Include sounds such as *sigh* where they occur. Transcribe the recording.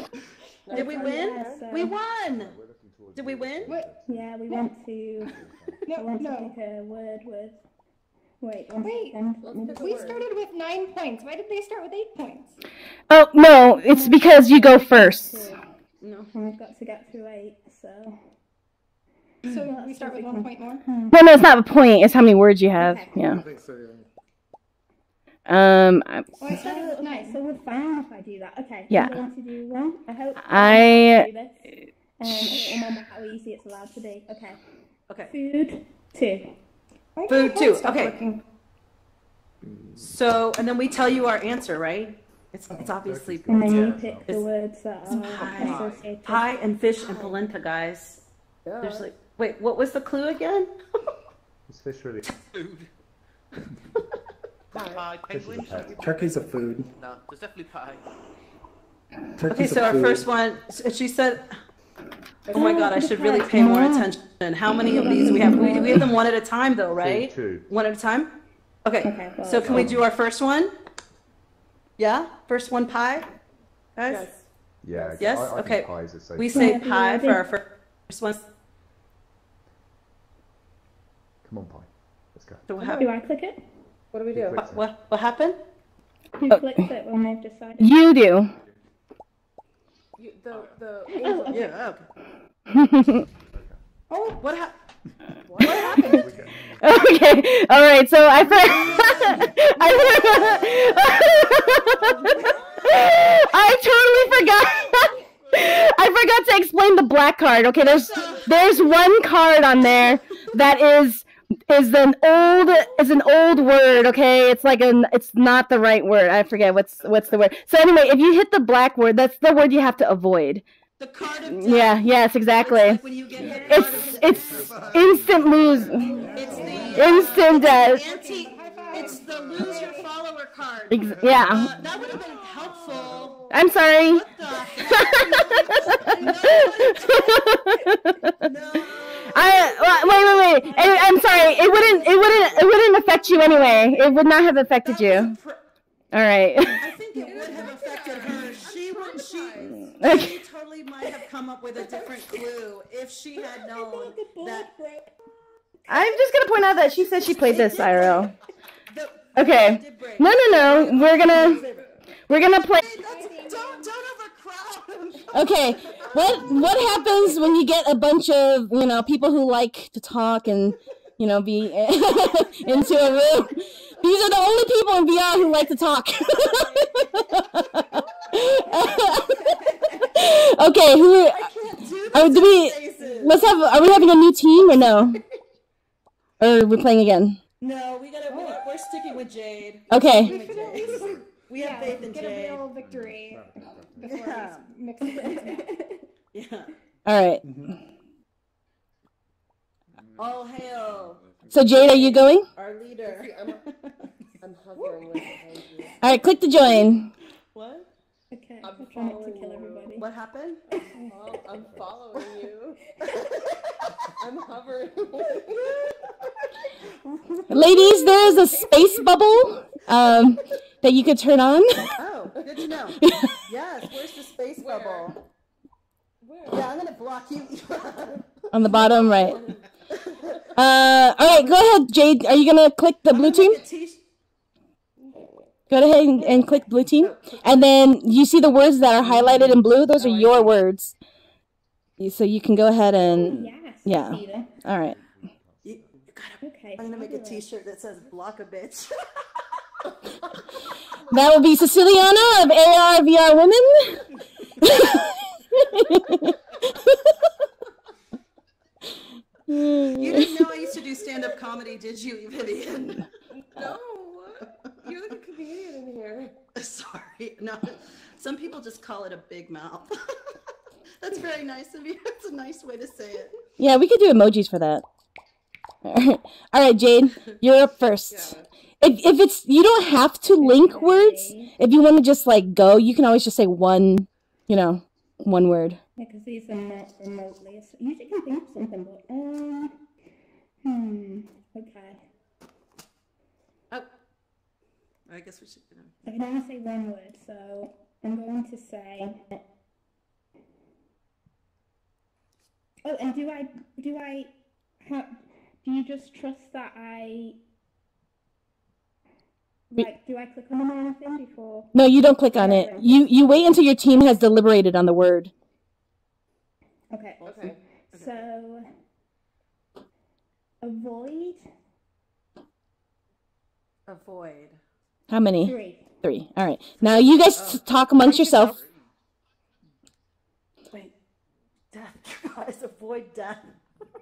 Did we win? We won. Did we win? What? Yeah, we *laughs* went to. No, I want to no. make a word with. Wait, one Wait. second. Let's We word. started with nine points. Why did they start with eight points? Oh no, it's because you go first. No. And we've got to get through eight, so. So we start with one point more. Hmm. No, no, it's not a point. It's how many words you have. Okay. Yeah. I think so, yeah. Um, I- Well, I started with nice. Nice. So we're fine if I do that. Okay. Yeah. You want to do one? I hope. I- do this. *laughs* Um, I don't remember how easy it's allowed to be. Okay. Okay. Food. Two. Why Food can't too, okay. working? So, and then we tell you our answer, right? It's, it's obviously And then you pick the words that are associated. pie and fish and polenta, guys. There's like, wait, what was the clue again? *laughs* It's fish really. *laughs* Pie, penguin? Turkey's a food. No, there's definitely pie. Turkey's Okay, so our food. first one, she said, oh my god, I should really pay more attention. How many of these we have? We, we have them one at a time though, right? Two. One at a time? Okay, Okay, well, so can we um, do our first one? Yeah, first one pie? Guys? Yes. Yeah. Yes? I, I think Okay. Pies are safe. We say pie for our first one. Come on, pie. Let's go. So what oh, Do I click it? What do we do? What, what, what happened? Who oh. clicks it when they've decided? you do. You, the the oh, angel. Yeah, okay. *laughs* Oh, what hap- what happened? Okay. All right. So I forgot. *laughs* I, *laughs* I totally forgot. I forgot to explain the black card. Okay, there's there's one card on there that is is an old is an old word. Okay, it's like an it's not the right word. I forget what's what's the word. So anyway, if you hit the black word, that's the word you have to avoid. The card of death. Yeah. Yes. Exactly. Like when you get hit. card It's it's instant lose. It's the Instant death. anti. It's the lose your follower card. Ex- yeah. Uh, that would have been helpful. I'm sorry. *laughs* What the heck? No. I wa- wait, wait, wait. I, I'm sorry. It wouldn't. It wouldn't. It wouldn't affect you anyway. It would not have affected you. All right. I think *laughs* it would have affected her. She would. She. She totally might have come up with a different clue if she had known that. I'm just gonna point out that she said she played this IRL. Okay. it did break. No, no, no. We're gonna we're gonna play. Hey, don't don't overcrowd. Okay. What what happens when you get a bunch of you know people who like to talk and you know be *laughs* into a room? These are the only people in VR who like to talk. *laughs* okay. Who? Oh, do we? Let's have. Are we having a new team or no? Or are we playing again? No, we gotta. We're, we're sticking with Jade. Okay. With Jade. We have Yeah, faith in get a Jade. real victory before Yeah. we mix it. Yeah. All right. All hail So Jade, are you going? our leader. I'm, *laughs* I'm hovering right behind you. All right. Click to join. What? Okay. I'm I'm trying to following kill you. everybody. What happened? Oh, I'm following you. *laughs* I'm hovering. Ladies, there is a space bubble um, that you could turn on. Oh, good to know. *laughs* Yes, where's the space bubble? Where? Yeah, I'm gonna block you. *laughs* on the bottom right. Uh, all right, go ahead, Jade. Are you gonna click the blue team? Go ahead and, and click blue team, and then you see the words that are highlighted in blue. Those are your words. So you can go ahead and Yes. Yeah. All right. you, you gotta. Okay. I'm gonna make a fabulous. T-shirt that says "block a bitch." *laughs* That will be Siciliana of ARVR Women. you didn't know I used to do stand-up comedy, did you, Vivian? No. You're like a comedian in here. Sorry, no. Some people just call it a big mouth. *laughs* That's very nice of you. That's a nice way to say it. Yeah, we could do emojis for that. All right, Jade, you're up first. If if it's you don't have to link words. If you want to just like go, you can always just say one, you know, one word. Yeah, because these are not remotely. ass- Usually can think of something, but um, hmm. Okay. Oh, I guess we should. You know. I can only say one word, so I'm going to say. Oh, and do I do I ha do you just trust that I like do I click on them or anything before? No, you don't click on it. You you wait until your team has deliberated on the word. Okay. Okay. So Avoid Avoid. How many? three. Three. All right. Now you guys oh. t- talk amongst yourself. Wait. Death. Guys, avoid death.